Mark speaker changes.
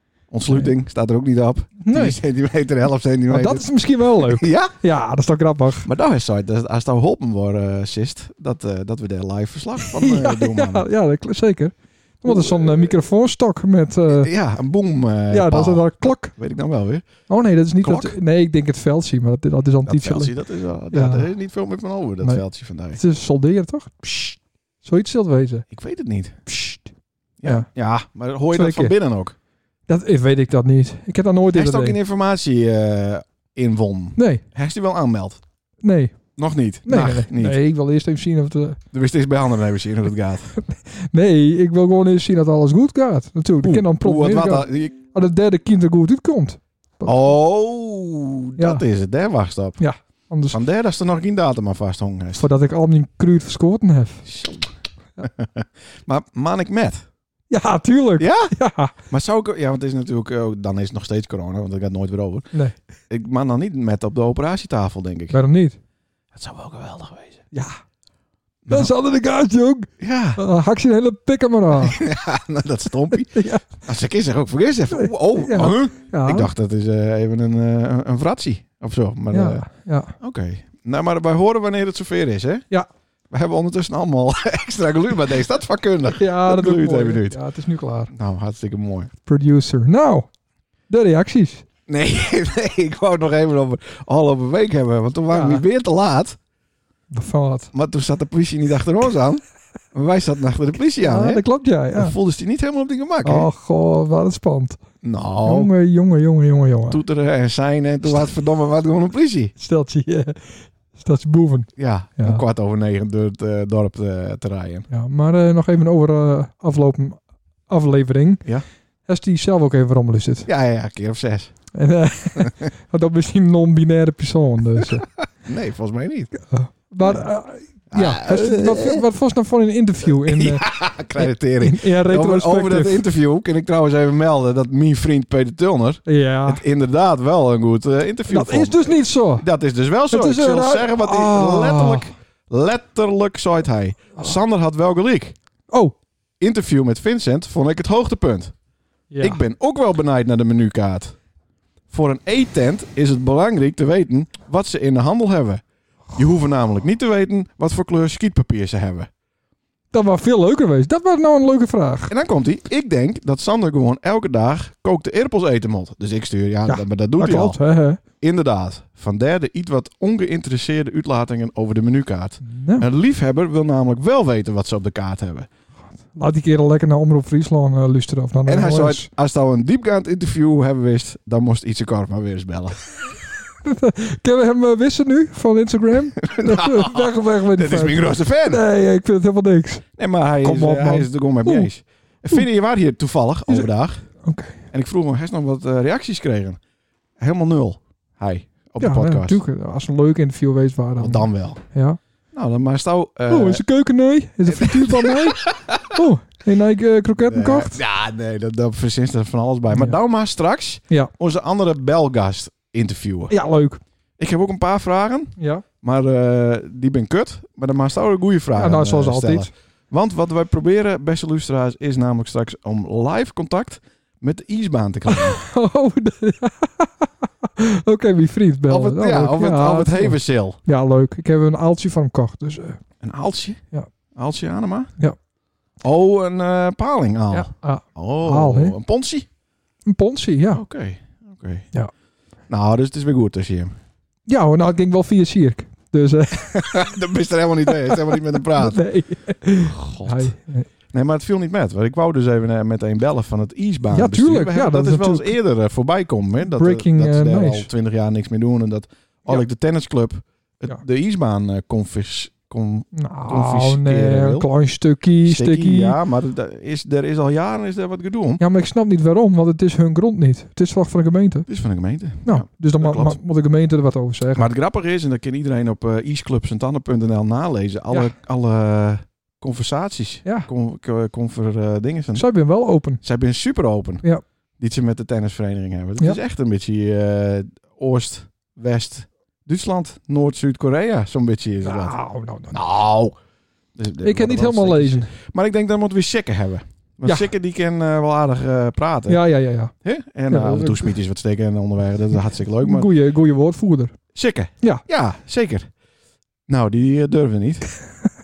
Speaker 1: Ontsluiting staat er ook niet op. 10
Speaker 2: Nee.
Speaker 1: centimeter, 11
Speaker 2: Maar
Speaker 1: centimeter.
Speaker 2: dat is misschien wel leuk.
Speaker 1: Ja?
Speaker 2: Ja, dat is toch grappig.
Speaker 1: Maar daar is het, dat als het geholpen wordt, eh, Sist, dat, eh, dat we daar live verslag van eh,
Speaker 2: ja,
Speaker 1: doen.
Speaker 2: ja,
Speaker 1: man.
Speaker 2: ja, dat kl- zeker. Want er is zo'n eh, microfoonstok met... eh,
Speaker 1: Ja, een boom. eh,
Speaker 2: ja, dat is
Speaker 1: paal.
Speaker 2: een klok.
Speaker 1: Weet ik dan wel weer.
Speaker 2: Oh nee, dat is niet...
Speaker 1: Klok?
Speaker 2: Dat, nee, ik denk het veldje, maar dat, dat is al een
Speaker 1: Dat
Speaker 2: tiefje.
Speaker 1: veldje, dat is wel. Ja.
Speaker 2: Ja.
Speaker 1: daar is niet veel meer van over, dat
Speaker 2: Nee.
Speaker 1: veldje vandaag.
Speaker 2: Het is solderen, toch?
Speaker 1: Psst,
Speaker 2: Zoiets zal het wezen.
Speaker 1: ik weet het niet. Psst. Ja.
Speaker 2: Ja.
Speaker 1: ja. maar hoor je
Speaker 2: Twee
Speaker 1: dat van
Speaker 2: keer.
Speaker 1: binnen ook?
Speaker 2: Dat eh, weet ik dat niet. Ik heb daar nooit
Speaker 1: Hij
Speaker 2: in
Speaker 1: is ook in
Speaker 2: gedaan.
Speaker 1: informatie eh, inwon.
Speaker 2: Nee,
Speaker 1: Hij is die wel aanmeld.
Speaker 2: nee,
Speaker 1: Nog niet.
Speaker 2: nee,
Speaker 1: Nog
Speaker 2: nee, nee.
Speaker 1: niet.
Speaker 2: Nee, ik wil eerst even zien of de...
Speaker 1: Er wist eens bij anderen even zien hoe het gaat.
Speaker 2: Nee, ik wil gewoon eerst zien dat alles goed gaat. Natuurlijk, ik
Speaker 1: Oeh,
Speaker 2: kan dan prompt
Speaker 1: oeh, wat,
Speaker 2: meegaan.
Speaker 1: wat, die-
Speaker 2: Als het derde kind er goed uitkomt.
Speaker 1: Oh,
Speaker 2: Ja.
Speaker 1: dat is het. Daar wacht op.
Speaker 2: Anders,
Speaker 1: Van daar is er nog geen datum aan vasthangen.
Speaker 2: voordat ik al mijn kruid verscoord heb.
Speaker 1: Zo. maar man ik met.
Speaker 2: Ja, tuurlijk.
Speaker 1: Ja?
Speaker 2: Ja.
Speaker 1: Maar zou ik... Ja, want het is natuurlijk... eh, dan is het nog steeds corona, want dat gaat nooit weer over.
Speaker 2: Nee,
Speaker 1: Ik man dan niet met op de operatietafel, denk ik.
Speaker 2: waarom niet?
Speaker 1: Dat zou wel geweldig wezen.
Speaker 2: Ja.
Speaker 1: Nou.
Speaker 2: Dat is altijd de kaart, jong.
Speaker 1: Ja,
Speaker 2: Eh, hak je een hele pik aan maar aan.
Speaker 1: nou, dat stompie.
Speaker 2: Ja.
Speaker 1: Als ik is zeg ook vergis even. Oh, oh,
Speaker 2: Ja. Ah.
Speaker 1: huh?
Speaker 2: Ja.
Speaker 1: Ik dacht dat is eh, even een, eh, een fratsie of zo. Maar
Speaker 2: ja,
Speaker 1: eh,
Speaker 2: ja.
Speaker 1: oké. Nou, maar wij horen wanneer het zover is, hè?
Speaker 2: Ja.
Speaker 1: We hebben ondertussen allemaal extra geluid bij deze stadvakkundig.
Speaker 2: ja, dat,
Speaker 1: doe je
Speaker 2: doe ik
Speaker 1: het
Speaker 2: mooi.
Speaker 1: even niet.
Speaker 2: Ja, het is nu klaar.
Speaker 1: Nou, hartstikke mooi.
Speaker 2: Producer. Nou, de reacties.
Speaker 1: Nee, nee, ik wou het nog even over al over een week hebben. Want toen waren
Speaker 2: Ja.
Speaker 1: we weer te laat.
Speaker 2: Van wat?
Speaker 1: Maar toen zat de politie niet achter ons aan. Maar wij zaten achter de politie aan,
Speaker 2: Ja,
Speaker 1: hè?
Speaker 2: Ah, dat klopt jij.
Speaker 1: Dan
Speaker 2: Ja.
Speaker 1: voelden ze die niet helemaal op die gemak, hè?
Speaker 2: Oh god, wat het spannend.
Speaker 1: Nou,
Speaker 2: Jongen, jongen, jongen, jongen, jongen.
Speaker 1: toeteren en zijn en toen was het verdomme wat gewoon een politie.
Speaker 2: Stelt je, eh, stelt je boeven.
Speaker 1: Ja,
Speaker 2: Ja.
Speaker 1: om kwart over negen door het eh, dorp te, te rijden.
Speaker 2: Ja, maar eh, nog even over eh aflopen, aflevering.
Speaker 1: Ja.
Speaker 2: Als die zelf ook even rommelig zit.
Speaker 1: Ja, ja, ja, een keer of zes.
Speaker 2: En, eh, want dat is een non-binaire persoon. Dus, eh.
Speaker 1: Nee, volgens mij niet.
Speaker 2: maar eh, ja,
Speaker 1: Ah,
Speaker 2: als-
Speaker 1: eh,
Speaker 2: wat, wat was nou voor een interview in, eh,
Speaker 1: ja, creditering.
Speaker 2: in, in
Speaker 1: Over,
Speaker 2: retrospectief?
Speaker 1: over dat interview kan ik trouwens even melden dat mijn vriend Peter Tulner
Speaker 2: ja,
Speaker 1: het inderdaad wel een goed eh, interview
Speaker 2: Ah. dat
Speaker 1: vond.
Speaker 2: is dus niet zo.
Speaker 1: Dat is dus wel zo.
Speaker 2: Het is
Speaker 1: ik zal
Speaker 2: een-
Speaker 1: zeggen wat hij
Speaker 2: Ah.
Speaker 1: letterlijk, Letterlijk zei hij. Sander had wel gelijk.
Speaker 2: Oh,
Speaker 1: Interview met Vincent vond ik het hoogtepunt.
Speaker 3: Ja.
Speaker 1: Ik ben ook wel benijd naar de menukaart. Voor een eettent is het belangrijk te weten wat ze in de handel hebben. Je hoeft namelijk niet te weten wat voor kleur skietpapier ze hebben.
Speaker 2: dat was veel leuker geweest. Dat was nou een leuke vraag.
Speaker 1: En dan komt hij. Ik denk dat Sander gewoon elke dag kookte erpels eten moet. Dus ik stuur, ja,
Speaker 2: Ja,
Speaker 1: dat, maar dat doet
Speaker 2: dat
Speaker 1: hij
Speaker 2: Ah, klopt.
Speaker 1: al.
Speaker 2: hè, hè.
Speaker 1: Inderdaad. Van derde iets wat ongeïnteresseerde uitlatingen over de menukaart.
Speaker 2: Nou,
Speaker 1: Een liefhebber wil namelijk wel weten wat ze op de kaart hebben.
Speaker 2: laat die kerel lekker naar Omroep Friesland eh, luisteren. Of naar de
Speaker 1: en hij
Speaker 2: NOS.
Speaker 1: zei, als het al een diepgaand interview hebben wist, dan moest Ietse Korf maar weer eens bellen.
Speaker 2: Kunnen we hem eh, wissen nu van Instagram? weg, weg met die
Speaker 1: Dit is
Speaker 2: foto.
Speaker 1: mijn grootste fan.
Speaker 2: Nee, ik vind het helemaal niks.
Speaker 1: Nee, maar hij
Speaker 2: Kom
Speaker 1: is,
Speaker 2: op,
Speaker 1: eh, hij
Speaker 2: man.
Speaker 1: is er gewoon mee
Speaker 2: Oeh.
Speaker 1: bezig. Vinnie, je waren hier toevallig
Speaker 2: Is-
Speaker 1: overdag.
Speaker 2: Oké.
Speaker 1: En ik vroeg hem, hij is nog wat eh, reacties gekregen. Helemaal nul. Hij, op de podcast.
Speaker 2: Ja, natuurlijk. Als een leuk interview geweest waren.
Speaker 1: Want dan wel.
Speaker 2: Ja.
Speaker 1: Nou, dan maar stouw... eh,
Speaker 2: oh, is de keuken nee? Is de frituurpan nee? Oh, en hij eh, kroketten
Speaker 1: eh,
Speaker 2: kocht?
Speaker 1: Ja, nee, dat, dat verzint er van alles bij. Maar
Speaker 2: Ja.
Speaker 1: nou maar straks
Speaker 2: Ja.
Speaker 1: onze andere belgast interviewen.
Speaker 2: Ja, leuk.
Speaker 1: Ik heb ook een paar vragen,
Speaker 2: Ja,
Speaker 1: maar eh, die ben kut. Maar dan maar stouw een goede vraag.
Speaker 2: ja nou, zoals altijd.
Speaker 1: Want wat wij proberen, beste luisteraars, is namelijk straks om live contact met de ijsbaan te krijgen.
Speaker 2: Oh, de- Oké, wie vriend bellen.
Speaker 1: of het,
Speaker 2: Oh,
Speaker 1: ja,
Speaker 2: leuk.
Speaker 1: of het,
Speaker 2: Ja,
Speaker 1: of het
Speaker 2: dat is leuk.
Speaker 1: Hevensil.
Speaker 2: Ja, leuk. Ik heb een aaltje van hem gekocht. Dus, eh,
Speaker 1: Een aaltje?
Speaker 2: Ja.
Speaker 1: Aaltje Anema?
Speaker 2: Ja.
Speaker 1: Oh, een eh paling aal.
Speaker 2: ja. Ah,
Speaker 1: Oh,
Speaker 2: Aal, hè?
Speaker 1: een pontie?
Speaker 2: een ponsie, ja.
Speaker 1: Oké. Oké.
Speaker 2: Ja.
Speaker 1: Nou, dus het is weer goed tussen je.
Speaker 2: Ja, hoor, nou, het ging wel via Cirque. Dus, eh,
Speaker 1: Dan ben je er helemaal niet mee. Je is helemaal niet met hem praten.
Speaker 2: nee.
Speaker 1: God.
Speaker 2: Hij- eh, nee.
Speaker 1: Nee, maar het viel niet met. Want ik wou dus even eh, meteen bellen van het IJsbaan.
Speaker 2: Ja, tuurlijk.
Speaker 1: We hebben-
Speaker 2: Ja,
Speaker 1: dat,
Speaker 2: dat
Speaker 1: is
Speaker 2: is
Speaker 1: wel eens eerder eh, voorbij komen. Hè? Dat, eh,
Speaker 2: Breaking,
Speaker 1: dat ze
Speaker 2: eh,
Speaker 1: daar al
Speaker 2: news.
Speaker 1: twintig jaar niks meer doen. En dat al ik de tennisclub het-
Speaker 2: Ja.
Speaker 1: de IJsbaan eh confis... Kom,
Speaker 2: Nou,
Speaker 1: Confisceren
Speaker 2: nee,
Speaker 1: wil.
Speaker 2: een klein stukje, stukje. Ja.
Speaker 1: Ja, maar dat is, er is al jaren is er wat gedoe om.
Speaker 2: maar ik snap niet waarom, want het is hun grond niet. Het is slag van de gemeente.
Speaker 1: Het is van de gemeente.
Speaker 2: Nou,
Speaker 1: Ja,
Speaker 2: dus dan
Speaker 1: dat
Speaker 2: ma-
Speaker 1: klopt.
Speaker 2: ma- moet de gemeente er wat over zeggen.
Speaker 1: Maar het grappige is, en dat kan iedereen op uh, nalezen, alle,
Speaker 2: Ja.
Speaker 1: alle conversaties,
Speaker 2: Ja.
Speaker 1: con, co- conver, eh, dingen. zijn-
Speaker 2: Zij ben wel open.
Speaker 1: Zij zijn super open.
Speaker 2: Ja.
Speaker 1: Die ze met de tennisvereniging hebben. Het
Speaker 2: Ja.
Speaker 1: is echt een beetje eh, Oost, West, Duitsland, Noord, Zuid-Korea. Zo'n beetje is het dat.
Speaker 2: Nou, nou, nou.
Speaker 1: Nou. Dus-
Speaker 2: Ik kan
Speaker 1: dat
Speaker 2: niet
Speaker 1: wel
Speaker 2: helemaal
Speaker 1: stukjes.
Speaker 2: lezen.
Speaker 1: Maar ik denk dat moeten we Sikke hebben. Want
Speaker 2: Ja.
Speaker 1: Sikke die kan eh, wel aardig eh, praten.
Speaker 2: Ja, ja, ja. ja.
Speaker 1: Hè? En
Speaker 2: Ja,
Speaker 1: eh, af en
Speaker 2: dat-
Speaker 1: toe smiet is wat steken en onderweg. Dat is hartstikke leuk. Maar
Speaker 2: Goeie, goeie woordvoerder.
Speaker 1: Sikke.
Speaker 2: Ja.
Speaker 1: Ja, zeker. Nou, die eh, durfde niet.